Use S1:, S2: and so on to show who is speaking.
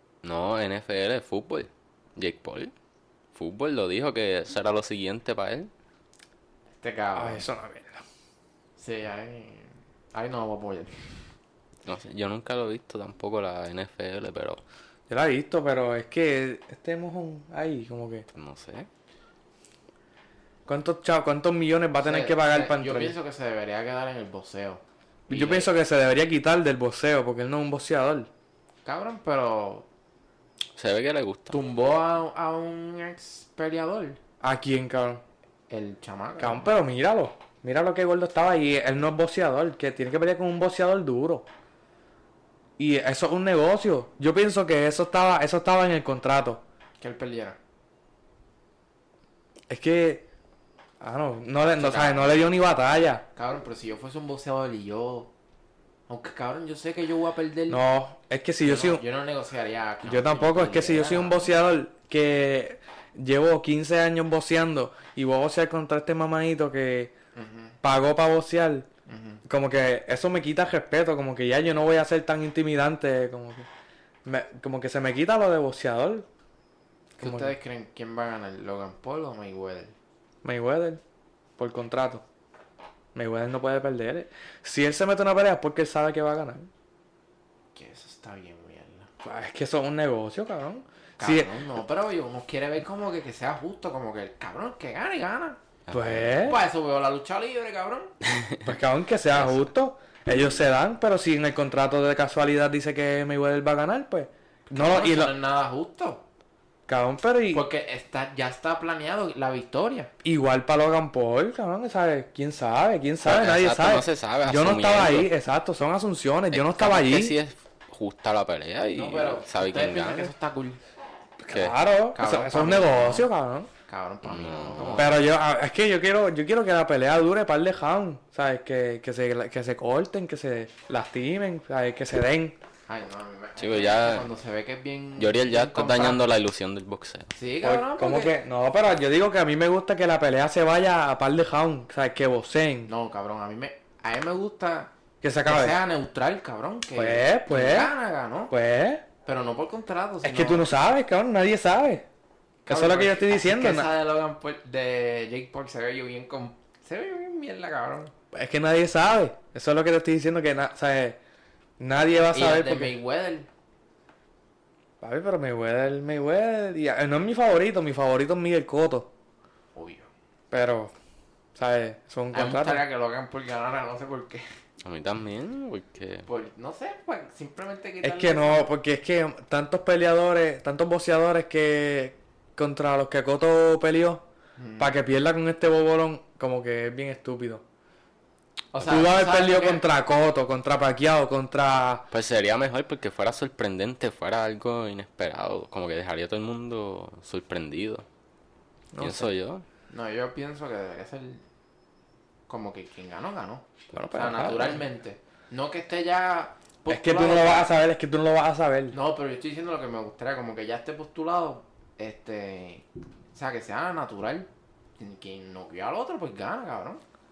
S1: No, NFL, fútbol. Jake Paul. Fútbol lo dijo que eso era lo siguiente para él.
S2: Este cabrón.
S3: Ay, Ah, eso no es verdad.
S2: Sí, ahí, ahí no lo voy a apoyar.
S1: No sé, yo nunca lo he visto tampoco la NFL, pero
S3: Yo la he visto, pero es que este mojón ahí, como que.
S1: no sé.
S3: ¿Cuántos chavos, cuántos millones va a tener
S2: Se-
S3: que pagar
S2: se-
S3: para
S2: Yo
S3: entrar?
S2: pienso que se debería quedar en el boxeo. Y, eh,
S3: Yo pienso que se debería quitar del boxeo, porque él no es un boxeador.
S2: Cabrón, pero
S1: Se ve que le gusta.
S2: tumbó a, a un ex peleador.
S3: ¿A quién, cabrón?
S2: El chamaco.
S3: Cabrón, pero míralo. Mira lo que gordo estaba ahí. Él no es boxeador, que tiene que pelear con un boxeador duro. Y eso es un negocio. Yo pienso que eso estaba, eso estaba en el contrato.
S2: Que él perdiera.
S3: Es que. Ah, no. No le, no, ¿sabes? no le dio ni batalla.
S2: Cabrón, pero si yo fuese un boxeador y yo. Aunque cabrón, yo sé que yo voy a perder.
S3: No, es que si yo,
S2: yo,
S3: soy
S2: no,
S3: un-
S2: yo no negociaría. cabrón,
S3: Yo tampoco, es que si yo soy
S2: perdiera.
S3: un boxeador que llevo 15 años boxeando y voy a boxear contra este mamadito que
S2: Ujú,
S3: pagó para boxear,
S2: ujú.
S3: como que eso me quita respeto, como que ya yo no voy a ser tan intimidante, como que, me- como que se me quita lo de boxeador.
S2: ¿Qué
S3: Como
S2: ustedes creen? ¿Quién va a ganar? ¿Logan Paul o Mayweather?
S3: Mayweather, por contrato. Mayweather no puede perder. Si él se mete una pelea es porque él sabe que va a ganar.
S2: que eso está bien, mierda.
S3: Ah, Es que eso es un negocio, cabrón. Sí, eh.
S2: Cabrón, no, pero yo, uno quiere ver como que, que sea justo, como que el cabrón que gana y gana.
S3: pues,
S2: Para eso veo la lucha libre, cabrón.
S3: pues cabrón, que sea justo. Ellos se dan, pero si en el contrato de casualidad dice que Mayweather va a ganar, pues. No,
S2: Cabrón,
S3: y
S2: eso
S3: lo-
S2: no es nada justo.
S3: cabrón, pero y-
S2: Porque está, ya está planeado la victoria.
S3: igual para Logan Paul, cabrón, ¿sabes? ¿Quién sabe? ¿Quién sabe? Nadie
S1: Exacto,
S3: sabe.
S1: no se sabe,
S3: Yo no estaba ahí,
S1: asumiendo.
S3: exacto, son asunciones. Yo no
S2: Eh,
S1: El
S3: estaba
S1: cabrón
S3: allí.
S1: Que sí es justa la pelea y
S2: No, pero
S1: sabe
S2: ustedes
S1: quién
S2: piensan
S1: gana.
S2: que eso está cool.
S1: ¿Qué?
S3: Claro,
S2: Cabrón, Ah.
S3: eso, eso
S2: para
S3: es un
S2: mí no.
S3: negocio, cabrón.
S2: Cabrón, para mí. No,
S1: No.
S2: como-
S3: Pero yo, a- es que yo quiero, yo quiero que la pelea dure par de rounds, ¿sabes? Que, que, se, que se corten, que se lastimen, ¿sabes? Que se den.
S2: Ay, no, a mí me-
S1: Chico, ya-
S2: Cuando se ve que es bien.
S1: Yoriel ya
S2: bien
S1: está
S2: comprado.
S1: dañando la ilusión del boxeo.
S2: Sí,
S3: Por-
S2: cabrón.
S3: como
S2: porque-
S3: que, no, pero yo digo que a mí me gusta que la pelea se vaya a par de rounds, ¿sabes? Que vocen,
S2: No, cabrón, a mí me, a mí me gusta
S3: que se
S2: que
S3: acabe.
S2: sea neutral, cabrón. Que
S3: Pues,
S2: que
S3: pues.
S2: gana, ganó.
S3: Pues,
S2: Pero no por contrato.
S3: es que tú no sabes, cabrón, nadie sabe. Que eso es lo que yo estoy diciendo.
S2: Es que
S3: na-
S2: esa de, Logan Paul- de Jake Paul se ve yo bien con. Se ve bien mierda, cabrón.
S3: es que nadie sabe. Eso es lo que te estoy diciendo, que na- ¿sabes? nadie va a
S2: Y el
S3: saber.
S2: de
S3: porque-
S2: Mayweather.
S3: Papi, pero Mayweather, Mayweather. y- eh, no es mi favorito, mi favorito es Miguel Cotto.
S2: Obvio.
S3: Pero, ¿sabes? Son
S2: A mí me
S3: contratos.
S2: gustaría que Logan Paul ganara, no sé por qué.
S1: A mí también, porque...
S2: Por- no sé, pues simplemente
S3: Es
S2: quitarle-
S3: que no, porque es que tantos peleadores, tantos boxeadores que contra los que Cotto peleó,
S2: Mm.
S3: para que pierda con este bobolón, como que es bien estúpido.
S2: O sea,
S3: Pudo
S2: tú
S3: haber
S2: sabes
S3: perdido
S2: que-
S3: contra Cotto, contra Paquiao, contra.
S1: Pues sería mejor porque fuera sorprendente, fuera algo inesperado. Como que dejaría a todo el mundo sorprendido.
S3: No
S1: Pienso yo.
S2: No, yo pienso que debería ser como que quien ganó, ganó.
S3: Bueno,
S2: O sea,
S3: ajá.
S2: naturalmente. No que esté ya.
S3: Es que tú no lo vas a saber, es que tú no lo vas a saber.
S2: No, pero yo estoy diciendo lo que me gustaría, como que ya esté postulado. Este. O sea, que sea natural. Quien no al otro, pues gana, cabrón.